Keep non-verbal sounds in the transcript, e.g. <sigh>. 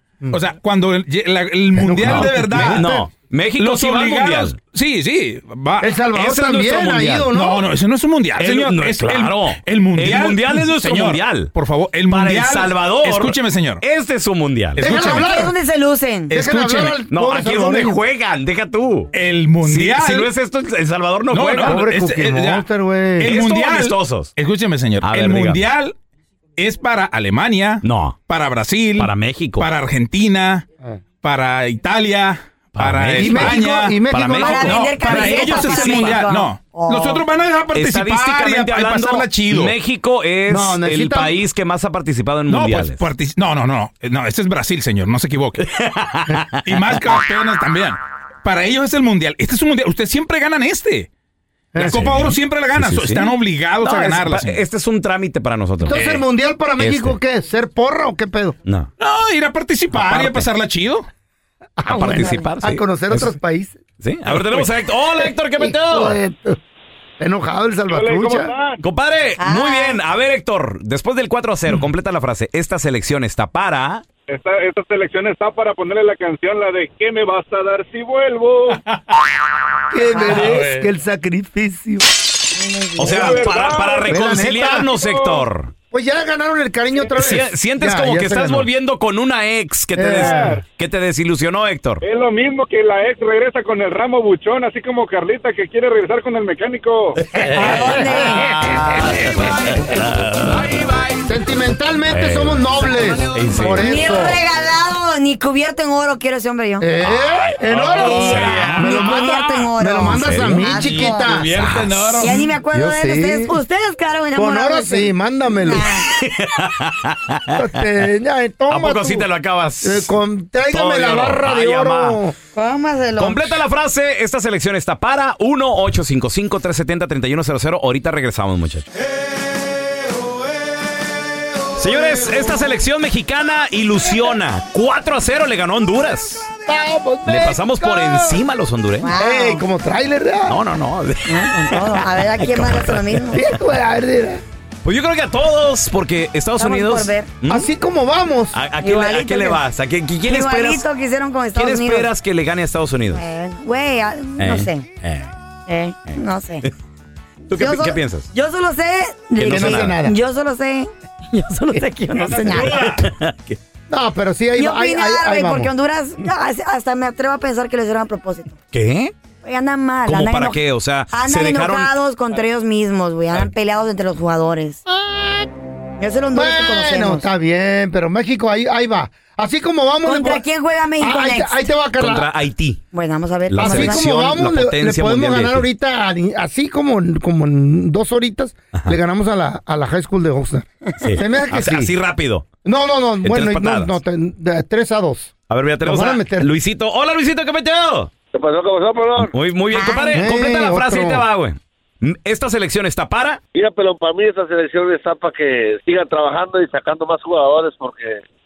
Mm. O sea, cuando el, la- el mundial No, de verdad. Este, no. México los sí va al obligados. mundial. Sí, sí. va. El Salvador Ese es también nuestro ha mundial. ido, ¿no? No, no, ese no es un mundial, El- señor. no, es claro. El, el mundial. El mundial es nuestro Señor, mundial. Por favor, el mundial. Para El Salvador. Escúcheme, señor. Este es su mundial. Es- Déjalo escúchame. Aquí es hablar. donde se lucen. Es- Déjalo escúcheme. hablar al no, pobre aquí es donde salvadoreño. juegan, deja tú. El Si- mundial. Si, no es esto, El Salvador no, No, juega. no, Pobre Este- Cookie eh, ya. Monster, güey. el Estos mundial. amistosos. Escúcheme, señor. A ver, el dígame. mundial es para Alemania. No. Para Brasil. Para México. Para Argentina. Ah. Para Italia. Para, México. España. ¿Y México? ¿Y Para México? México. No, vender para camisetas ellos es para el mundial. México. No. Oh. Los otros van a participar y, a, Estadísticamente y hablando, pasarla chido. México es No, el necesitan- país que más ha participado en No, pues, mundiales. partic- no, no, no. No, este es Brasil, señor. No se equivoque. <laughs> y más campeones también. Para ellos es el mundial. Este es un mundial. Ustedes siempre ganan este. La Ah, Sí. Copa Oro siempre la ganan. Sí, sí, So- Están sí. obligados No, a es- ganarla. pa- este es un trámite para nosotros. Entonces, ¿el mundial Eh, para México este. qué es? ¿Ser porra o qué pedo? No. No, ir a participar y a pasarla chido. A participar, Ah, A sí. conocer Es- otros países. Sí, a ver, tenemos a Héctor. ¡Hola, Héctor! ¿Qué Hijo metió? de tu- Enojado el Salvatrucha. Compadre, muy bien. A ver, Héctor, después del 4 a Mm. 0, completa la frase. Esta selección está para. Esta, esta selección está para ponerle la canción, la de ¿Qué me vas a dar si vuelvo? Que Ah, merezca güey. el sacrificio. O sea, La para, verdad. para Es la neta. reconciliarnos, Héctor. Pues ya ganaron el cariño otra vez. Si- sientes Ya, como ya que se estás ganó. volviendo con una ex que te, Eh. des- que te desilusionó, Héctor. Es lo mismo que la ex regresa con el ramo buchón, así como Carlita que quiere regresar con el mecánico. Ah, Sentimentalmente Eh. somos nobles. Y sí. Por Ni eso. regalado, ni cubierto en oro quiero ese hombre yo. ¿Eh? ¿En oro? Mira, Me ni lo cubierto en mandas, oro. me lo mandas a mí, Asco. chiquita. Ya ni me acuerdo Yo de él. sí. Ustedes, ustedes quedaron Con enamorados. oro sí, mándamelo. Este, ya, eh, ¿A toma poco tú. sí te lo acabas? Eh, con- Todo tráigame de la oro. barra Ay, de mamá. oro. Cómaselo. Completa la frase. Esta selección está para 1-855-370-3100. Ahorita regresamos, muchachos. Señores, esta selección mexicana ilusiona. 4 a 0 le ganó a Honduras. Vamos, Le México. pasamos por encima a los hondureños. Wow. Ey, como tráiler, ¿verdad? Ah. No, no, no. Con todo. A ver, ¿a quién más hace lo mismo? Sí, güey, a ver, mira. Pues yo creo que a todos, porque Estados Vamos Unidos. por ver. ¿Mm? Ah, Así como vamos. ¿A, a quién, le- a Igualito quién le que- vas? ¿A quién, quién Igualito esperas? que hicieron con ¿Quién Estados Unidos. esperas que le gane a Estados Unidos? Eh, Güey, ah, no Eh, sé. eh. Eh, no sé. ¿Tú qué, Yo pi- solo- qué piensas? Yo solo sé. Que no sé sé nada. Yo solo sé. Yo solo sé que yo no sé nada. No, pero sí, ahí, Yo va- ahí, opinar, ahí, ahí güey, vamos. porque Honduras ah, hasta me atrevo a pensar que lo hicieron a propósito. ¿Qué? Güey, andan mal. ¿Cómo andan para eno- qué? O sea, se Andan dejaron. Ah. enojados contra ellos mismos, güey. Andan peleados entre los jugadores. Es el Honduras que Bueno, conocemos. está bien, pero México ahí, ahí va. Así como vamos. ¿Contra le po- quién juega México Ah, ahí, te- next? ahí te va a cargar. Contra Haití. Bueno, vamos a ver. La vamos a Así ver. selección. como vamos, la le- le, potencia podemos mundial de ganar ahorita, así como, en- como en dos horitas, le ganamos a la, a la high school de Oxnard. Sí. Se me hace que Así, sí. así rápido. No, no, no, bueno, tres y no, patadas. no, te- de 3 a 2. A ver, mira, tenemos Lo van a, a meter. Luisito. Hola, Luisito, ¿qué metido? ¿Qué pasó? ¿Qué pasó, perdón? Muy, muy bien, compadre. Ay, completa la Ah, otro. frase, ahí te va, güey. Mm, Esta selección está para. Mira, pero para mí esta selección está para que siga trabajando y sacando más jugadores porque,